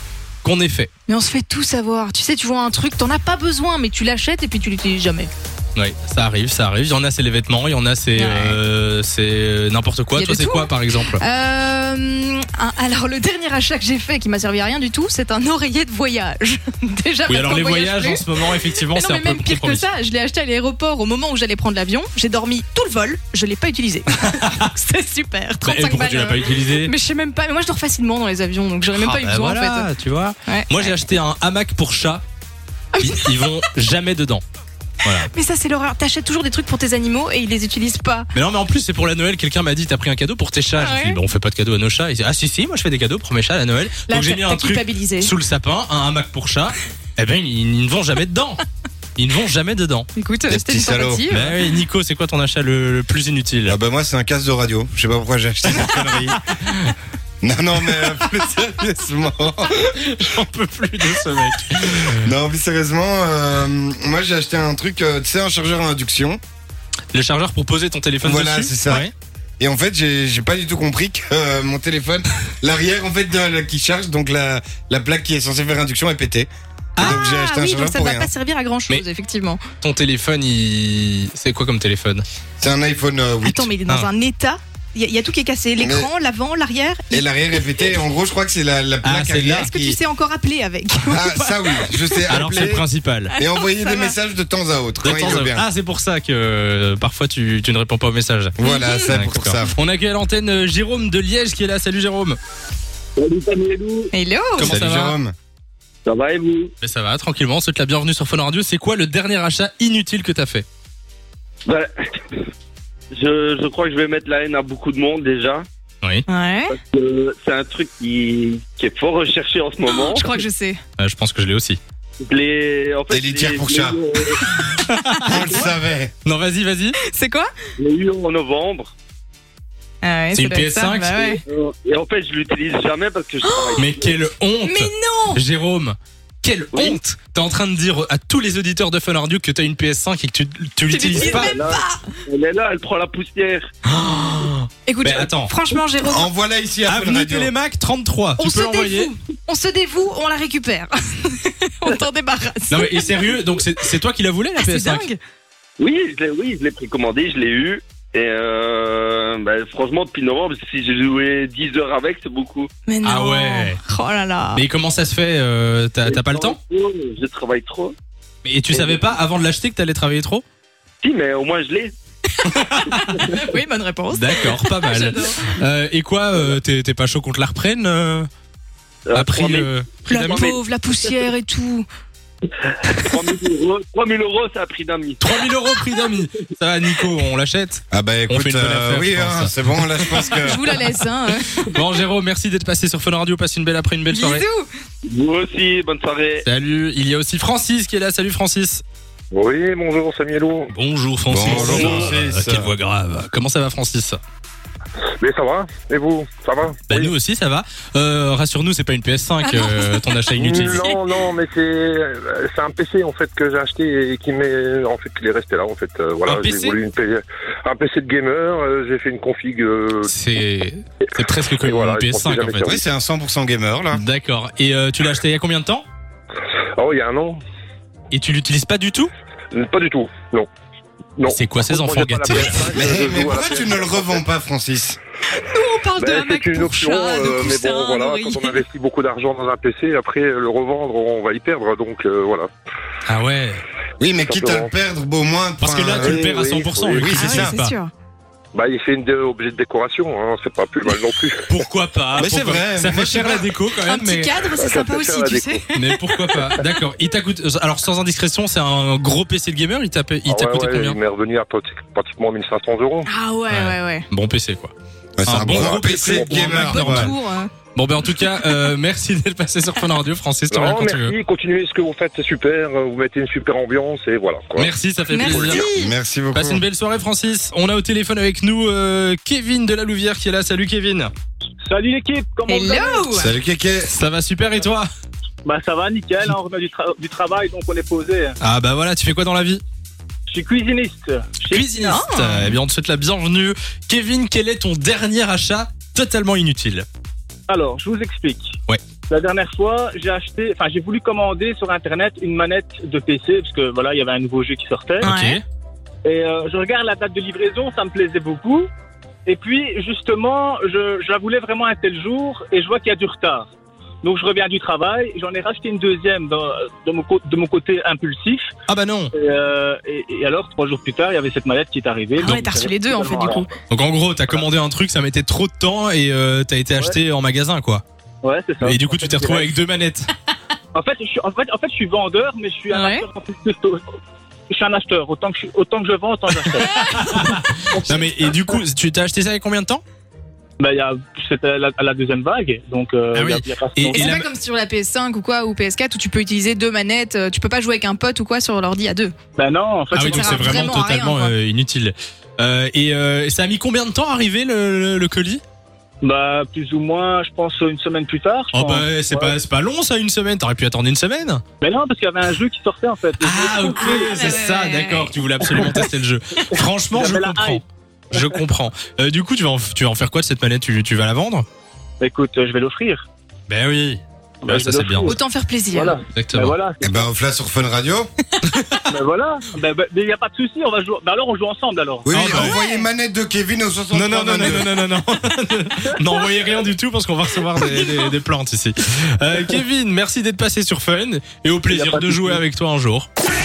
qu'on ait fait. Mais on se fait tout savoir. Tu sais, tu vois un truc, t'en as pas besoin, mais tu l'achètes et puis tu l'utilises jamais. Oui, ça arrive, ça arrive. Il y en a, c'est les vêtements, il y en a, c'est Ouais. euh, c'est, euh, n'importe Il quoi. y a Toi, de c'est tout, quoi, hein. par exemple Euh, un- alors, le dernier achat que j'ai fait qui m'a servi à rien du tout, c'est un oreiller de voyage. Déjà, Oui, parce alors qu'on les voyage voyages plus. en ce moment, effectivement, Mais non, c'est un mais peu même pire que compromis. ça, je l'ai acheté à l'aéroport au moment où j'allais prendre l'avion. J'ai dormi tout le vol, je l'ai pas utilisé. c'est super. Mais, eh, 35 pourquoi balles. tu l'as pas euh, utilisé Mais je sais même pas. Mais moi, je dors facilement dans les avions, donc j'aurais même Ah, pas eu bah besoin en voilà, fait. tu vois. Ouais. Moi, j'ai acheté un hamac pour chat. Ils, ils vont jamais dedans. Mais ça, c'est l'horreur. T'achètes toujours des trucs pour tes animaux et ils les utilisent pas. Mais non, mais en plus, c'est pour la Noël. Quelqu'un m'a dit, t'as pris un cadeau pour tes chats. Ah J'ai dit, ouais bah, on fait pas de cadeau à nos chats. Il dit, ah si, si, moi je fais des cadeaux pour mes chats à la Noël. Là, Donc j'ai t'as mis un t'as truc culpabilisé. sous le sapin, un hamac pour chat. Eh ben, ils, ils ne vont jamais dedans. Ils ne vont jamais dedans. Écoute, euh, Les c'était petits une salauds. tentative. Bah oui, Nico, c'est quoi ton achat le, le plus inutile Ah bah moi c'est un casque de radio. Je sais pas pourquoi j'ai acheté cette connerie. Non non mais euh, plus sérieusement. J'en peux plus de ce mec. Non plus sérieusement, euh, moi j'ai acheté un truc, euh, tu sais un chargeur à induction. Le chargeur pour poser ton téléphone Voilà, dessus. c'est ça. Ouais. Et en fait j'ai j'ai pas du tout compris que euh, mon téléphone, l'arrière en fait de, la- qui charge, donc la, la plaque qui est censée faire induction est pétée. Et donc j'ai acheté ah un oui, donc chargeur ça pour va rien. pas servir à grand chose, Mais- effectivement. Ton téléphone, il. C'est quoi comme téléphone C'est un iPhone euh, 8. Attends, mais il est dans Ah. un état. Il y, a- il y a tout qui est cassé, l'écran, l'avant, l'arrière. Et l'arrière est pété. En gros je crois que c'est la, la plaque c'est arrière là. Est-ce que tu qui... sais encore appeler avec Ah ça oui, je sais Alors, c'est le appeler Ah, principal. et envoyer Ça des va. messages de temps à autre. De quand il temps veut à- bien. Ah, c'est pour ça que euh, parfois tu, tu ne réponds pas aux messages. Voilà, c'est pour D'accord. ça. On accueille à l'antenne euh, Jérôme de Liège qui est là. Salut Jérôme. Salut Samy et Lou. Hello Comment Salut ça va Jérôme. ça va et vous Mais ça va, tranquillement. On te souhaite la bienvenue sur Fun Radio. C'est quoi le dernier achat inutile que t'as fait Bah, je, je crois que je vais mettre la haine à beaucoup de monde déjà. Ouais, Euh, c'est un truc qui, qui est fort recherché en ce moment. Ah, je crois que je sais. Euh, Je pense que je l'ai aussi. Les, en fait, Des litières je pour l'ai- chat. je l'ai eu- euh, On le savait. Non, vas-y, vas-y. C'est quoi Je l'ai eu en novembre. Ah ouais, C'est ça une doit être ça, PS5, bah ouais. Oh, Euh, Et en fait, je l'utilise jamais parce que je travaille. Mais quelle honte, Mais non Jérôme. Quelle Oui. honte T'es en train de dire à tous les auditeurs de Fun Radio que t'as une PS5 et que tu, tu l'utilises l'utilises pas. même Là, elle est là, elle prend la poussière. Oh. Écoute, Mais je- attends. franchement, Jérôme, En voilà ici à Fun Avenue Radio. Télémac 33. on tu se peux envoyer. dévoue. On se dévoue, on la récupère. on t'en débarrasse. Non mais et sérieux, donc c'est c'est toi qui la voulais la Ah, c'est PS5 dingue Oui, je l'ai, oui, je l'ai précommandé, je l'ai eu. Et euh, bah, franchement, depuis novembre, si j'ai joué 10 heures avec, c'est beaucoup. Mais non Ah ouais. Oh là là Mais comment ça se fait euh, T'as t'as pas le temps Je travaille trop. Et tu savais pas avant de l'acheter que t'allais travailler trop Si, mais au moins je l'ai. Oui, bonne réponse. D'accord, pas mal. Oh, J'adore. Euh, et quoi, euh, t'es t'es pas chaud qu'on te la reprenne euh, Euh, à prix, trois mille- euh, prix La d'ami pauvre, la poussière et tout. 3000 euros, 3000 euros, c'est un prix d'ami. 3000 euros prix d'ami Ça va Nico, on l'achète Ah bah écoute, fait une bonne euh, affaire, oui, je pense. hein, c'est bon, là je pense que... Je vous la laisse, hein. Bon Jérôme, merci d'être passé sur Fun Radio, passe une belle après, une belle soirée. Bisous Vous aussi, bonne soirée. Salut, il y a aussi Francis qui est là, salut Francis Oui, bonjour Samuelou. Bonjour Francis Bonjour, Euh, Francis. Quelle voix grave Comment ça va Francis Mais ça va Et vous Ça va Bah Oui. nous aussi ça va. Euh, Rassure-nous, c'est pas une PS5 Ah non. euh, ton achat inutile. Non, non, mais c'est euh, c'est un PC en fait que j'ai acheté et qui m'est en fait il est resté là en fait. Euh, voilà, Un j'ai PC? voulu une P- un PC de gamer. euh, j'ai fait une config. euh, C'est c'est presque comme Et voilà, une je pense que PS5 en jamais fait. Oui, c'est un 100% gamer là. D'accord. Et euh, tu l'as acheté il y a combien de temps Oh, il y a un an Et tu l'utilises pas du tout Pas du tout. Non. Non. C'est quoi ces Moi, enfants j'ai pas la gâtés PS5, Mais, je joue mais à la pourquoi PS5. tu ne le revends pas, Francis On parle de Ben, un Mac c'est une pour option, chat, de euh, mais coussin, bon, voilà, d'oreiller. quand on investit beaucoup d'argent dans un PC, après euh, le revendre, on va y perdre, donc euh, voilà. Ah ouais. Oui, mais quitte à Simplement. le perdre, beau moins... Parce que là enfin, tu euh, le perds à oui, 100%. oui, le oui, prix, Ah tu ouais, sais c'est pas. sûr. Bah, il fait une euh, objet de décoration, hein, c'est pas plus mal non plus. Pourquoi pas Mais c'est pourquoi- vrai, Ça moi, fait je cher sais la pas. déco quand Un même, petit mais, cadre, c'est Ça sympa fait aussi, faire la tu déco. sais. mais pourquoi pas D'accord. Il t'a coûté. Alors sans indiscrétion, c'est un gros PC de gamer. Il t'a pa- il Ah t'a ouais, coûté ouais, combien Il m'est revenu à prati- pratiquement 1500 euros. Ah ouais, Ouais. ouais, ouais. Bon PC quoi. ouais, C'est un un, bon bon gros gros PC PC, gamer. bon Bon normal. tour. hein. Bon ben en tout cas, euh, merci d'être passé sur Fun Radio, Francis. Tu reviens Non, quand tu veux. merci, continuez ce que vous faites, c'est super. euh, Vous mettez une super ambiance et voilà. quoi. Merci, ça fait plaisir. Merci Merci beaucoup. Passe une belle soirée, Francis. On a au téléphone avec nous euh, Kevin de la Louvière qui est là. Salut, Kevin. Salut l'équipe, comment vous allez Hello Salut Kéké Ça va super et toi Bah ça va nickel, hein, on revient du, tra- du travail donc on est posé. Ah bah voilà, tu fais quoi dans la vie Je suis cuisiniste. Je suis- Cuisiniste. Eh bien, on te souhaite la bienvenue. Kevin, quel est ton dernier achat totalement inutile Alors, je vous explique. Ouais. La dernière fois, j'ai acheté, enfin, j'ai voulu commander sur Internet une manette de PC, parce que voilà, il y avait un nouveau jeu qui sortait. Ouais. Et euh, je regarde la date de livraison, ça me plaisait beaucoup. Et puis, justement, je, je la voulais vraiment un tel jour et je vois qu'il y a du retard. Donc, je reviens du travail, j'en ai racheté une deuxième dans- de, mon, co- de mon côté impulsif. Ah bah non. Et, euh, et- et alors, trois jours plus tard, il y avait cette mallette qui est arrivée. Ah ouais, t'as reçu les deux en fait du coup. Donc en gros, t'as commandé un truc, ça mettait trop de temps et euh, t'as été acheté en magasin quoi. Ouais, c'est ça. Et du coup, tu t'es retrouvé avec deux manettes. En fait, je suis, en, fait, en fait, je suis vendeur, mais je suis un Ouais. acheteur. en plus de- Je suis un acheteur. Autant que je, autant que je vends, autant j'achète. Non mais et du coup, tu t'as acheté ça il y a combien de temps bah, il y a- C'était la, la deuxième vague, donc euh, Ah il y a- oui. il y a pas Et- si Et c'est la- pas comme sur la PS5 ou quoi ou PS4 où tu peux utiliser deux manettes, euh, tu peux pas jouer avec un pote ou quoi sur l'ordi à deux. Ben non, en fait, Ah oui, c'est- donc sert c'est à vraiment, vraiment à rien, totalement quoi. euh, inutile. Euh, et euh, ça a mis combien de temps à arriver le, le- le colis bah, plus ou moins, je pense, une semaine plus tard. je Oh pense. bah c'est pas c'est pas long ça une semaine. T'aurais pu attendre une semaine. Mais non, parce qu'il y avait un jeu qui sortait en fait. Bah, Et Ah je- ok, c'est ouais, ça, ouais, d'accord. ouais. Tu voulais absolument tester le jeu. Franchement, je J'avais la comprends. hype. Je comprends. Euh, du coup, tu vas en, tu vas en faire quoi de cette manette tu, tu vas la vendre Écoute, euh, je vais l'offrir. Ben oui, Ben, je ça, vais c'est bien. Oh. l'offrir. Autant faire plaisir. Voilà, ben exactement. voilà, Eh ben, offre-la sur Fun Radio. ben voilà. Ben, ben, mais il n'y a pas de souci, on va jouer. Ben alors, on joue ensemble alors. Oui, Ah, oui, bah ouais. envoyez manette de Kevin au Non, non, 63 non, non, 22. non, non, non, non. N'envoyez rien du tout parce qu'on va recevoir des, des- des plantes ici. Euh, Kevin, merci d'être passé sur Fun et au Y a plaisir pas de de jouer souci. avec toi un jour.